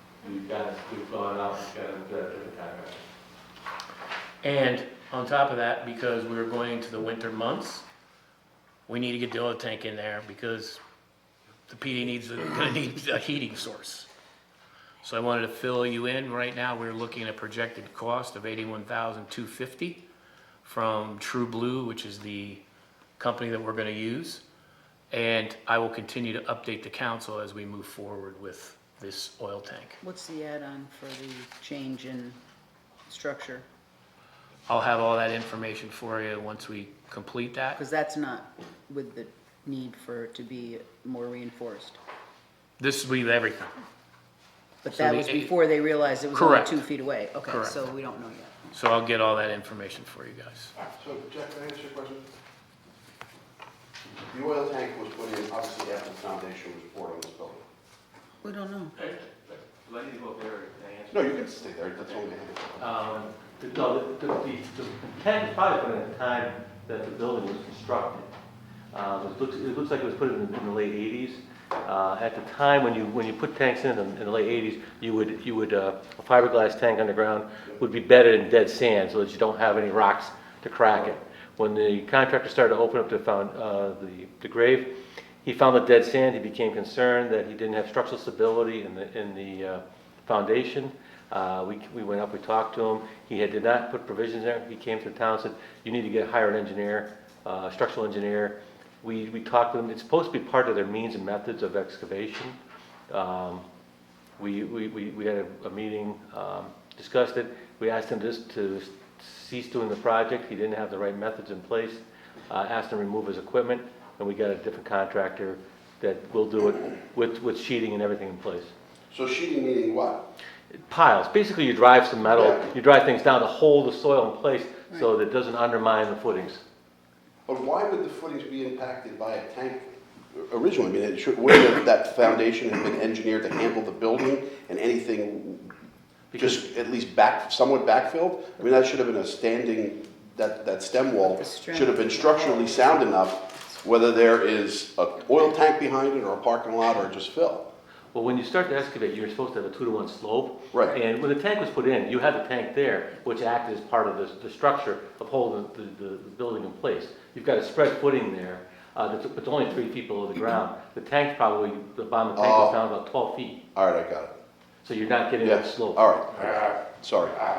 we've got, we've gone out, we've got a we've got a different contract. And on top of that, because we were going into the winter months, we need to get the oil tank in there because the PD needs, gonna need a heating source. So I wanted to fill you in. Right now, we're looking at a projected cost of eighty-one thousand two fifty from True Blue, which is the company that we're gonna use. And I will continue to update the council as we move forward with this oil tank. What's the add-on for the change in structure? I'll have all that information for you once we complete that. Because that's not with the need for it to be more reinforced. This will be everything. But So that the was eight- before they realized it was only Correct. two feet away. Okay, Correct. so we don't know yet. So I'll get all that information for you guys. So Jack, can I answer your question? The oil tank was put in obviously after the foundation was poured on this building. We don't know. Do I need to go up there and answer? No, you can stay there, that's only. Um, the- No, the, the, the the tank was probably put in at the time that the building was constructed. Um, It looks, it looks like it was put in in the late eighties. Uh, At the time, when you, when you put tanks in them in the late eighties, you would, you would, uh, a fiberglass tank underground would be bedded in dead sand so that you don't have any rocks to crack it. When the contractor started to open up the found, uh, the, the grave, he found the dead sand, he became concerned that he didn't have structural stability in the, in the uh, foundation. Uh, We, we went up, we talked to him, he had, did not put provisions there, he came to the town, said, you need to get, hire an engineer, uh, structural engineer. We, we talked to them, it's supposed to be part of their means and methods of excavation. Um, we, we, we we had a, a meeting, um, discussed it, we asked him just to cease doing the project, he didn't have the right methods in place, uh, asked him to remove his equipment, and we got a different contractor that will do it with, with sheeting and everything in place. So sheeting meaning what? Piles, basically you drive some metal, Yeah. you drive things down to hold the soil in place so that it doesn't undermine the footings. But why would the footings be impacted by a tank originally? I mean, it should, wouldn't have that foundation have been engineered to handle the building and anything Because, just at least back, somewhat backfilled? I mean, that should have been a standing, that, that stem wall The strength. should have been structurally sound enough, whether there is a oil tank behind it or a parking lot or just fill. well, when you start to excavate, you're supposed to have a two to one slope. Right. And when the tank was put in, you had the tank there, which acted as part of the, the structure of holding the, the, the building in place. You've got a spread footing there, uh, that's, it's only three feet below the ground. The tank's probably, the bottom of the tank is Mm-hmm. Oh. down about twelve feet, All right, I got it. so you're not getting that Yes, all slope. right, sorry.